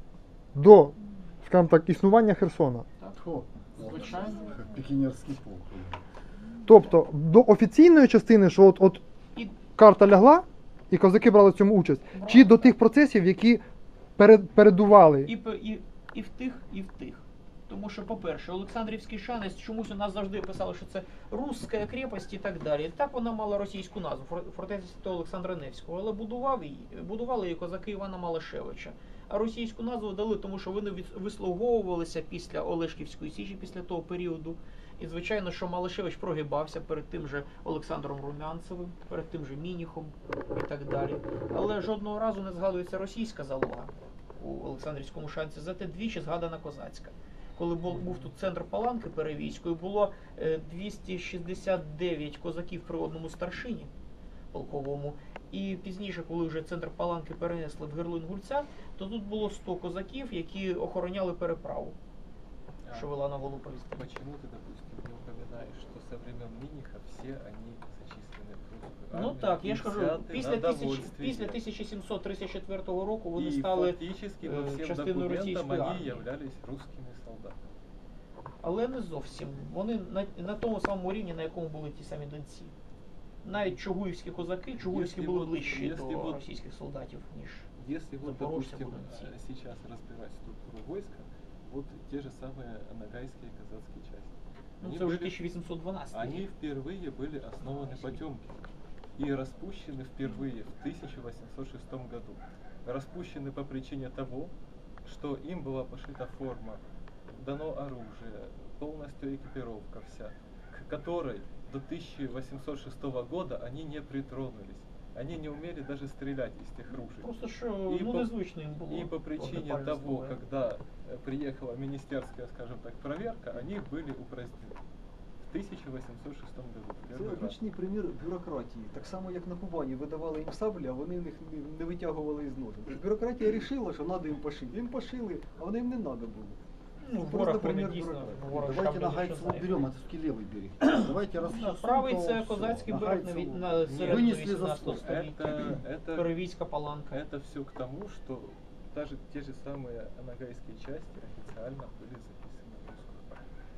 до, скажімо так, існування Херсона? Звичайно. Пікінерський полк. Тобто до офіційної частини, що от, от І карта лягла, і козаки брали в цьому участь, чи до тих процесів, які перед, передували? І, і, і в тих, і в тих. Тому що, по-перше, Олександрівський шанець чомусь у нас завжди писали, що це Русська крепость і так далі. Так вона мала російську назву, фор- фортеця Олександра Невського, але будував її, будували її козаки Івана Малашевича. Російську назву дали, тому що вони вислуговувалися після Олешківської січі, після того періоду. І звичайно, що Малашевич прогибався перед тим же Олександром Румянцевим, перед тим же Мініхом і так далі. Але жодного разу не згадується російська залога у Олександрівському шанці, зате двічі згадана козацька. Коли був, був тут центр Паланки перевійської, було е, 269 козаків при одному старшині полковому. І пізніше, коли вже центр Паланки перенесли в Герлин Гульця, то тут було 100 козаків, які охороняли переправу, що вела на Волоповість. Почему ти, допустим, не упоминаєш, що со времен Мініха всі вони зачислені в русську армію? Ну так, я ж кажу, після, тисяч, після 1734 року вони І стали фактически е, во всім частиною документам російської вони являлись русскими солдатами. Але не зовсім. Вони на, на тому самому рівні, на якому були ті самі донці. навіть чугуївські козаки, чугуївські Если були вот- ближчі если до вот- російських солдатів, ніж Если вот, допустим, э, сейчас разбирать структуру войска, вот те же самые нагайские казацкие части. ну, Они це вже были- 1812 Они впервые были основаны Потемкин и распущены впервые в 1806 году. Распущены по причине того, что им была пошита форма, дано оружие, полностью экипировка вся, к которой до 1806 года они не притронулись. Они не умели даже стрелять из тех ружей. Просто что, і ну, по, незвично їм було. І по причине того, слова. когда э, приехала министерская, скажем так, проверка, они были упразднены. 1806 году. Це обічний примір бюрократії. Так само, как на Кубани выдавали им сабли, а вони их не вытягивали из ноги. бюрократия решила, что надо им пошити. им пошили, а вони їм не надо було. Ну, Просто, ворог, вони наприклад, дійсно беруть. ворог там Давайте на дуже беремо, а це тільки лівий берег. Давайте раз Правий це козацький берег на на середину за сто стол. Это, паланка. это все к тому, что даже те же самые анагайские части официально были записаны